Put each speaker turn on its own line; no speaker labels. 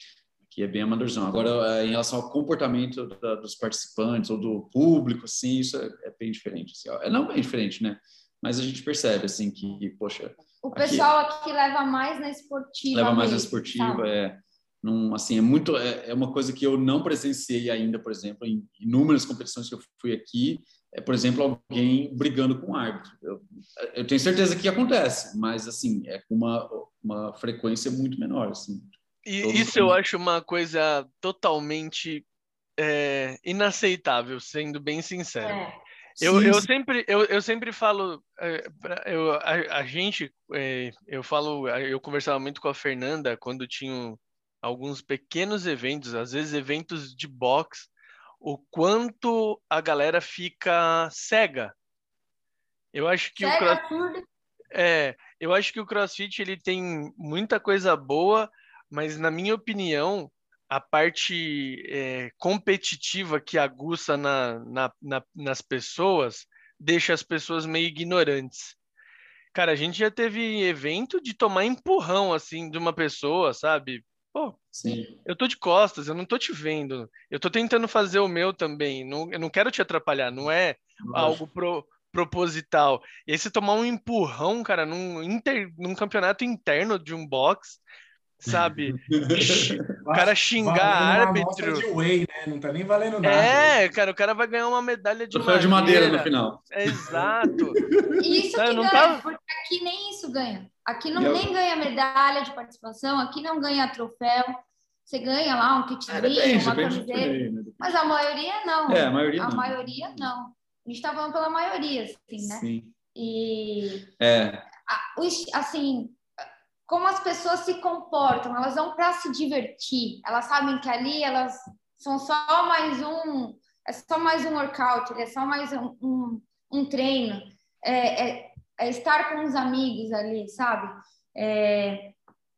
Que é bem amadorzão. Agora, é, em relação ao comportamento da, dos participantes ou do público, assim, isso é, é bem diferente. Assim, é não bem diferente, né? Mas a gente percebe, assim, que, poxa,
O
Aqui-
pessoal aqui, leva mais na esportiva.
leva mais na esportiva,
sabe?
é, num, assim, é muito, é, é uma coisa que eu não presenciei ainda, por exemplo, em inúmeras competições que eu fui aqui, é, por exemplo, alguém brigando com o árbitro. Eu, eu tenho certeza que acontece, mas, assim, é com uma, uma frequência muito menor, assim.
E
Todos
isso eu
têm.
acho uma coisa totalmente é, inaceitável, sendo bem sincero.
É.
Eu,
Sim,
eu
sim.
sempre eu, eu sempre falo é, eu, a, a gente é, eu falo eu conversava muito com a Fernanda quando tinham alguns pequenos eventos às vezes eventos de boxe o quanto a galera fica cega. Eu acho que
Cega,
o cross... é, eu acho que o CrossFit ele tem muita coisa boa, mas na minha opinião, a parte é, competitiva que aguça na, na, na, nas pessoas deixa as pessoas meio ignorantes. Cara, a gente já teve evento de tomar empurrão assim de uma pessoa, sabe? Pô,
Sim.
eu tô de costas, eu não tô te vendo. Eu tô tentando fazer o meu também. Não, eu não quero te atrapalhar, não é algo pro- proposital. E aí você tomar um empurrão, cara, num, inter, num campeonato interno de um box, sabe? O cara xingar árbitro.
de whey, né? Não tá nem valendo nada.
É, cara, o cara vai ganhar uma medalha de
Troféu de madeira no final.
É, exato.
E isso
Não,
que
não
ganha,
tá-
porque aqui nem isso ganha. Aqui não
eu-
nem ganha medalha de participação, aqui não ganha troféu. Você ganha lá um kitzinho,
É, depende,
uma camiseta,
né?
mas a maioria não.
É, a maioria
A
não.
maioria não. A gente tá falando pela maioria, assim, né?
Sim.
E
É,
assim, como as pessoas se comportam, elas vão para se divertir. Elas sabem que ali elas são só mais um, é só mais um workout, é só mais um, um, um treino. É, é- é estar com os amigos ali, sabe? É,